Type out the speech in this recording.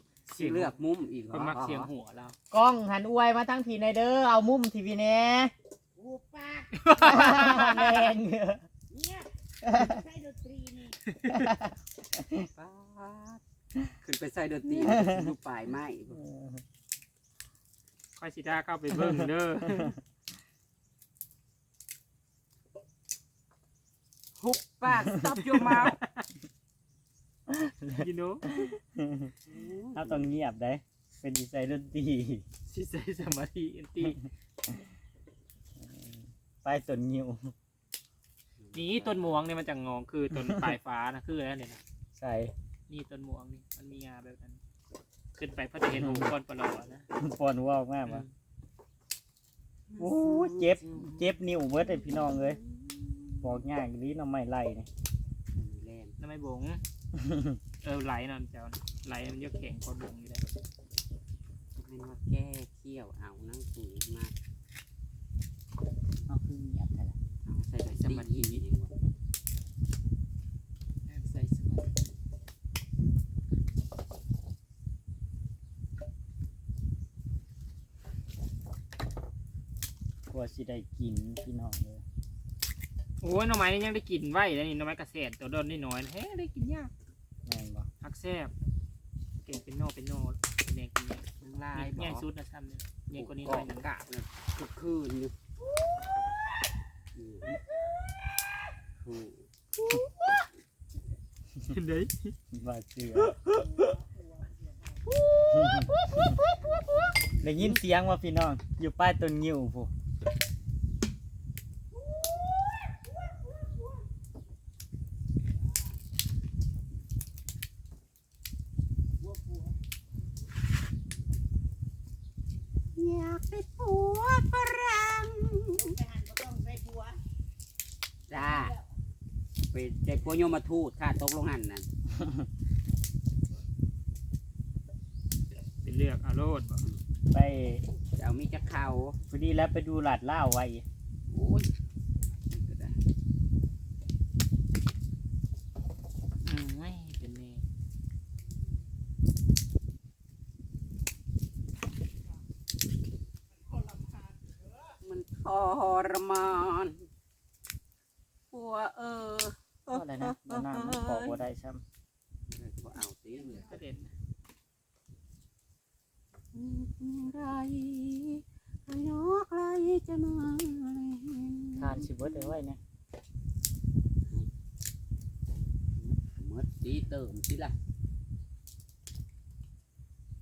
สิเลือกมุมอีกเหรคนอมักเสียงหัวเรากล้องหันอวยมาทั้งพีในเด้อเอามุมทีวีแหน่หูปากแรงเงอะเนี่ยใช้ดนตรีนี่ป๊าดขึ้นไปใส่ดนตรีดูปลายไม้ค่อยสิได้เข้าไปเบิ่งเด้อ หุบปาก stop your mouth you know เราต้องเงียบได้ เป็นดีไซน์ดนตรีสิใส่สมาธิอันตีไปต้นงิ้วนี่ต้นม่วงเนี่ยมันจะงองคือต้นปลายฟ้านะคืออะไรเนี่ยนะใส่นี่ต้นม่วงนี่มันมีงาแบบนั้น ขึ้นไปเพื่อจะเห็นหูก้อนปลอนะปอนว่าวมากวะโอ้ยเจ็บ เจ็บนิ้วเบิดเลยพี่น้องเลย บอกง่ายลีน้ำไม่ไล่นี่แล่นน้ำไม่บง เออไหลนั่นเจ้าน่ะไหลมันยกแข็งกว่าบงอยู่แล้วให้มาแก้เขี้ยวเอานั่งสูงมากเอาคือเงียบแต่ละเอาใส่สมาธินี่ใส่สมาธิกลัวสิได้กินพี่น้องเลย โอ้ยหน่อไม้นี่ยังได้กินไว้แล้วนี่หน่อไม้กระเสดตัวโดนนิดหน่อยเฮ้ได้กินยากแม่นบ่ฮักแซบเก่งเป็นโนเป็นโนเป็นแดงเป็นแดงน้ำลายใหญ่บอกสุดนะซ้ำเนี่ยใหญ่กว่านี้หกน่อยหนึงกะนะทุกคืนอยู่อืมอืมเด้ยว่าเสือได้ยินเสียงว่าพี่น้อง อยู่ป้ายต้นงิ้วผู้ อยากได้ผัวฝรั่ง ไปหันก็ต้องใส่ผัว จ้า ไปได้ผัวโยมทูตค่ะตกลงหันนั่นเป็นเลือกเอาโลดบ่ไปจะเอามีจะเข่าพอดีแล้วไปดูหลาดเล่าวไว้โอ้ยก็ได้อืมไม่เป็นแน่มันทรมาน ผัวเออก็อะไร นะมันน้ำมันบอกว่าได้ซ้เออบ่เอาสิเลยก็เด่นนะไรนกไรจะมาำทานสิเบิดเลยไว้เนี่ยเมื่อสีเติมสิล่ะ